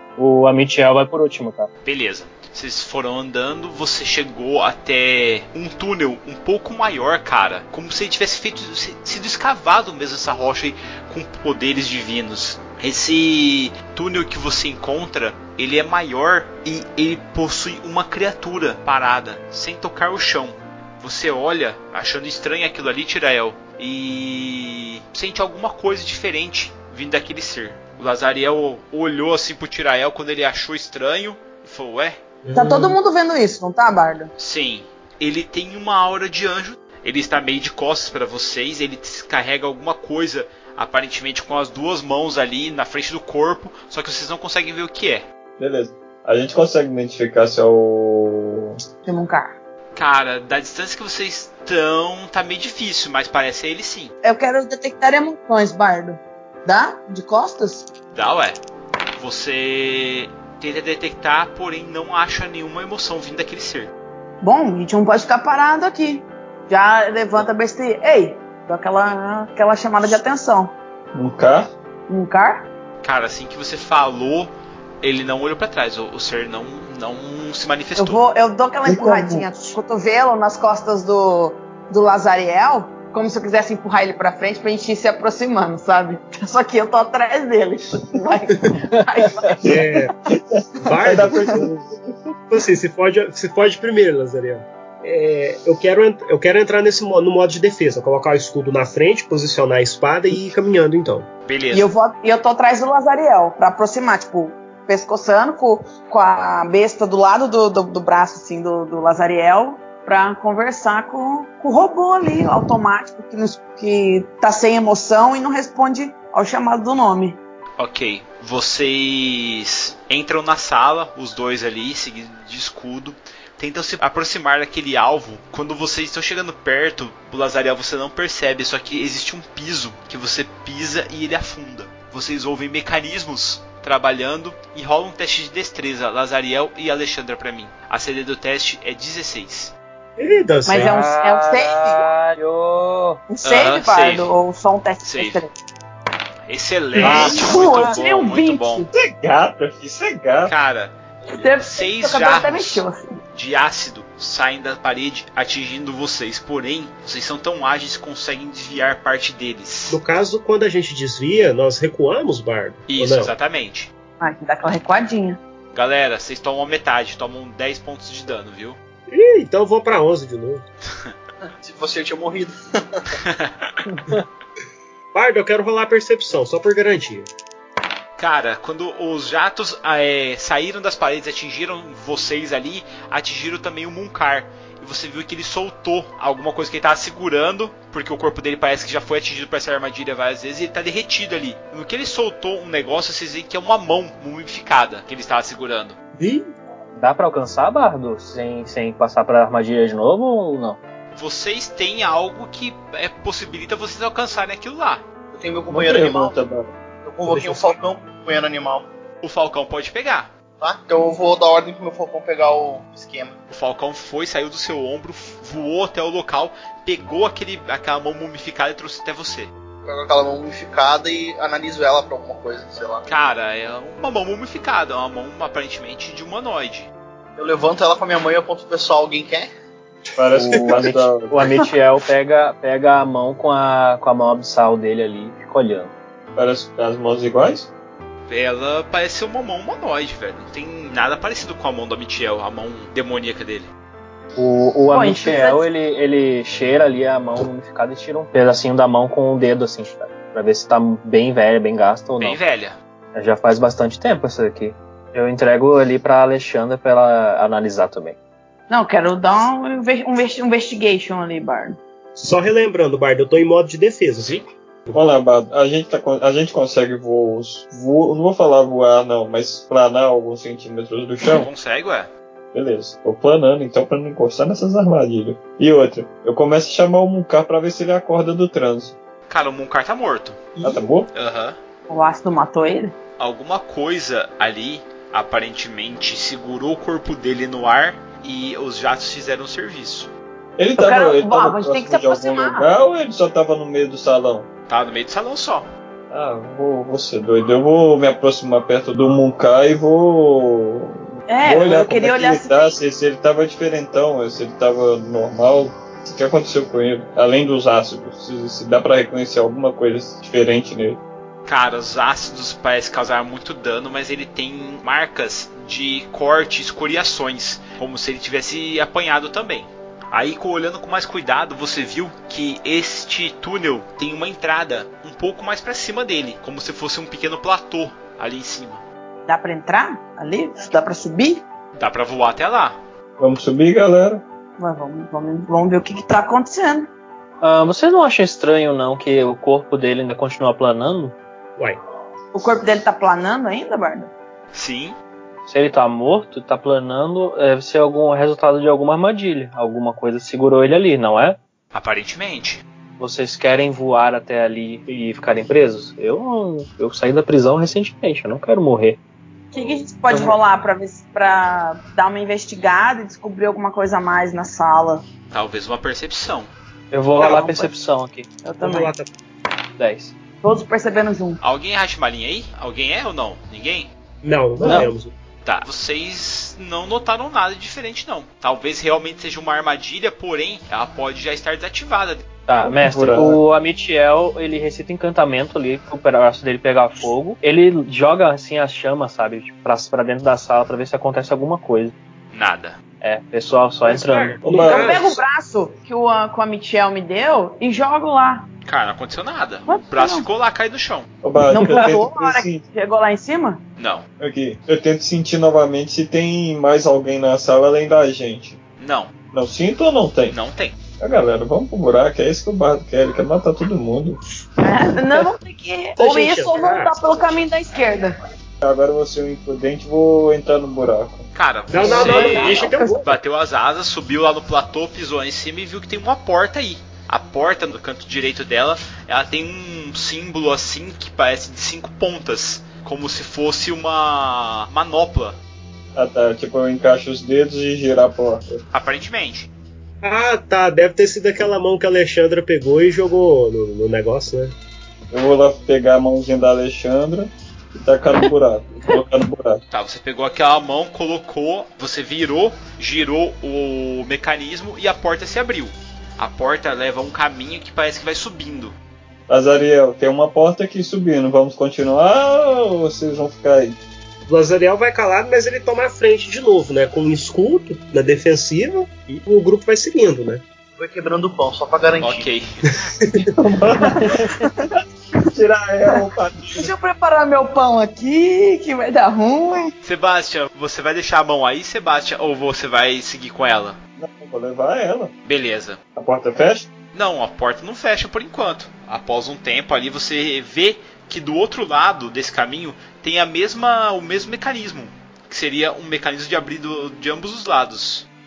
O Amitiel vai por último, tá? Beleza. Vocês foram andando, você chegou até um túnel um pouco maior, cara. Como se ele tivesse feito, se- sido escavado mesmo essa rocha aí com poderes divinos. Esse túnel que você encontra, ele é maior e ele possui uma criatura parada, sem tocar o chão. Você olha, achando estranho aquilo ali, Tirael, e sente alguma coisa diferente vindo daquele ser. O Lazariel olhou assim pro Tirael quando ele achou estranho e falou: Ué, Tá todo mundo vendo isso, não tá, Bardo? Sim, ele tem uma aura de anjo. Ele está meio de costas para vocês. Ele carrega alguma coisa, aparentemente com as duas mãos ali na frente do corpo. Só que vocês não conseguem ver o que é. Beleza. A gente consegue identificar se é o. Tem um carro. Cara, da distância que vocês estão, tá meio difícil, mas parece ele sim. Eu quero detectar emoções, Bardo. Dá? De costas? Dá, ué. Você tenta detectar, porém não acha nenhuma emoção vindo daquele ser. Bom, a gente não pode ficar parado aqui. Já levanta a besteira. Ei, dá aquela, aquela chamada de atenção. Um K? Um car? Cara, assim que você falou, ele não olhou para trás. O, o ser não, não se manifestou. Eu vou, eu dou aquela empurradinha com o cotovelo nas costas do, do Lazariel, como se eu quisesse empurrar ele pra frente pra gente ir se aproximando, sabe? Só que eu tô atrás dele. Vai, vai, vai. É. Sai da frente. Bardo, assim, se pode, se pode primeiro, Lazarel. É, eu, quero, ent- eu quero entrar nesse mo- no modo de defesa, colocar o escudo na frente, posicionar a espada e ir caminhando então. Beleza. E eu, vou, e eu tô atrás do Lazariel, pra aproximar, tipo, pescoçando com, com a besta do lado do, do, do braço, assim, do, do Lazariel, pra conversar com, com o robô ali, automático, que, nos, que tá sem emoção e não responde ao chamado do nome. Ok, vocês entram na sala, os dois ali, seguidos de escudo, tentam se aproximar daquele alvo. Quando vocês estão chegando perto do Lazarel, você não percebe, só que existe um piso que você pisa e ele afunda. Vocês ouvem mecanismos trabalhando e rola um teste de destreza, Lazariel e Alexandra pra mim. A CD do teste é 16. Ih, Mas é um, é um save? Caralho! Um save, Aham, save. Bardo? Ou só um teste Save. de destreza? Excelente, Ah, muito boa, bom, muito bom. Isso é gata, filho. Isso é gata. Cara, Deve- seis Seu cabelo até jarros mexeu, assim. de ácido saem da parede atingindo vocês. Porém, vocês são tão ágeis que conseguem desviar parte deles. No caso, quando a gente desvia, nós recuamos, Bardo. Isso, ou não? exatamente. Ah, que dá aquela recuadinha. Galera, vocês tomam metade, tomam 10 pontos de dano, viu? Ih, então eu vou pra 11 de novo. Se você tinha morrido. Bardo, eu quero rolar a percepção, só por garantia. Cara, quando os jatos ah, é, saíram das paredes, atingiram vocês ali, atingiram também o Munkar. E você viu que ele soltou alguma coisa que ele tava segurando, porque o corpo dele parece que já foi atingido por essa armadilha várias vezes e ele tá derretido ali. No que ele soltou um negócio, vocês veem que é uma mão mumificada que ele estava segurando. Ih, Dá pra alcançar, Bardo? Sem, sem passar pra armadilha de novo ou não? Vocês têm algo que é, possibilita vocês alcançarem aquilo lá. Eu tenho meu Uma companheiro animal. pergunta, Bardo. Eu convoquei um falcão com companheiro animal. O Falcão pode pegar. Tá? Então eu vou dar ordem pro meu falcão pegar o esquema. O Falcão foi, saiu do seu ombro, voou até o local, pegou aquele, aquela mão mumificada e trouxe até você. Pego aquela mão mumificada e analiso ela pra alguma coisa, sei lá. Cara, é uma mão mumificada, é uma mão aparentemente de humanoide. Eu levanto ela com a minha mãe e aponto pro pessoal, alguém quer? Parece que O, Amit, tá- o Amitiel pega, pega a mão com a, com a mão abissal dele ali e fica olhando. Parece que tá as mãos iguais? Ela parece uma mão humanoide, velho. Não tem nada parecido com a mão do Amitiel, a mão demoníaca dele. O, o Bom, Amitiel, então- ele, ele cheira ali a mão mumificada e tira um pedacinho da mão com o dedo, assim, pra, pra ver se tá bem velha, bem gasta ou Bem não. velha. Já faz bastante tempo isso aqui. Eu entrego ali pra Alexandra pra ela analisar também. Não, quero dar um, inve- um investi- investigation ali, Bardo. Só relembrando, Bardo, eu tô em modo de defesa. Sim. Olha, Bado, a gente, tá con- a gente consegue voos. Voo, não vou falar voar, não, mas planar alguns centímetros do Então. chão. Consegue, ué? Beleza, tô planando então pra não encostar nessas armadilhas. E outra, eu começo a chamar o Munkar pra ver se ele acorda do transe. Cara, o Munkar tá morto. Ah, tá bom? Aham. O ácido matou ele? Alguma coisa ali, aparentemente, segurou o corpo dele no ar e os jatos fizeram o serviço. Ele Eu quero- tava, ele Bom, tava a gente tem que próximo se de algum aproximar. lugar ou ele só tava no meio do salão? Tá no meio do salão só. Ah, vou, vou ser doido. Eu vou me aproximar perto do Munkar e vou. É, vou olhar eu queria como é que olhar ele tá, se... se ele tava diferentão, se ele tava normal. O que aconteceu com ele? Além dos ácidos, se, se dá pra reconhecer alguma coisa diferente nele. Cara, os ácidos parecem causar muito dano, mas ele tem marcas de corte, escoriações, como se ele tivesse apanhado também. Aí, co- olhando com mais cuidado, você viu que este túnel tem uma entrada um pouco mais pra cima dele, como se fosse um pequeno platô ali em cima. Dá pra entrar ali? Dá pra subir? Dá pra voar até lá. Vamos subir, galera. Mas vamos, vamos, vamos ver o que, que tá acontecendo. Ah, você não acha estranho, não, que o corpo dele ainda continua planando? Uai. O corpo dele tá planando ainda, Bardo? Sim. Se ele tá morto, tá planando, deve ser algum resultado de alguma armadilha. Alguma coisa segurou ele ali, não é? Aparentemente. Vocês querem voar até ali e ficarem presos? Eu não- eu saí da prisão recentemente, eu não quero morrer. O que, que a gente pode Uhum. rolar pra, ver, se- pra dar uma investigada e descobrir alguma coisa a mais na sala? Talvez uma percepção. Eu vou Tá rolar bom, percepção aqui. Eu também. tá. 10. Todos percebendo junto. Alguém é Rasmalinha aí? Alguém é ou não? Ninguém? Não, não, Não. temos. Tá, vocês não notaram nada diferente não. Talvez realmente seja uma armadilha, porém ela pode já estar desativada. Tá, mestre, Por- o Amitiel, ele recita encantamento ali pro braço dele pegar fogo. Ele joga assim as chamas, sabe, tipo, pra, pra dentro da sala pra ver se acontece alguma coisa. Nada. É, pessoal, só entrando. Ô, Bardo, tá Eu pego o braço que o, a- que o Michel me deu e jogo lá. Cara, não aconteceu nada. Mas O braço não. ficou lá, caiu no chão. ô, Bardo, Não eu tento pulou na hora esse- que chegou lá em cima? Não, Aqui, eu tento sentir novamente se tem mais alguém na sala além da gente. não, Não sinto ou não tem? não tem. Ah, galera, vamos pro buraco, é isso que o Bardo quer, ele quer matar todo mundo. É, não, vamos ter que. Então, Ou gente, isso ou é voltar fácil. pelo caminho da esquerda. Agora eu vou ser um imprudente e vou entrar no buraco. Cara, Não, não, você não, não, deixa que eu vou. bateu as asas, subiu lá no platô, pisou em cima e viu que tem uma porta aí. A porta no canto direito dela, ela tem um símbolo assim que parece de cinco pontas, como se fosse uma manopla, Ah tá, tipo, eu encaixo os dedos e girar a porta. aparentemente. Ah, tá. Deve ter sido aquela mão que a Alexandra pegou e jogou no, no negócio, né? Eu vou lá pegar a mãozinha da Alexandra e tacar no buraco. e colocar no buraco. Tá, você pegou aquela mão, colocou, você virou, girou o mecanismo e a porta se abriu. A porta leva um caminho que parece que vai subindo. Azariel, tem uma porta aqui subindo, vamos continuar ou vocês vão ficar aí? Lazariel vai calado, mas ele toma a frente de novo, né? Com um escudo na defensiva e o grupo vai seguindo, né? Foi quebrando o pão, só pra garantir. Ok. Tirar ela, Padrinho. Deixa eu preparar meu pão aqui, que vai dar ruim. Sebastian, você vai deixar a mão aí, Sebastian, ou você vai seguir com ela? Não, vou levar ela. Beleza. A porta fecha? Não, a porta não fecha por enquanto. Após um tempo ali você vê que do outro lado desse caminho tem a mesma o mesmo mecanismo, que seria um mecanismo de abrir do- de ambos os lados.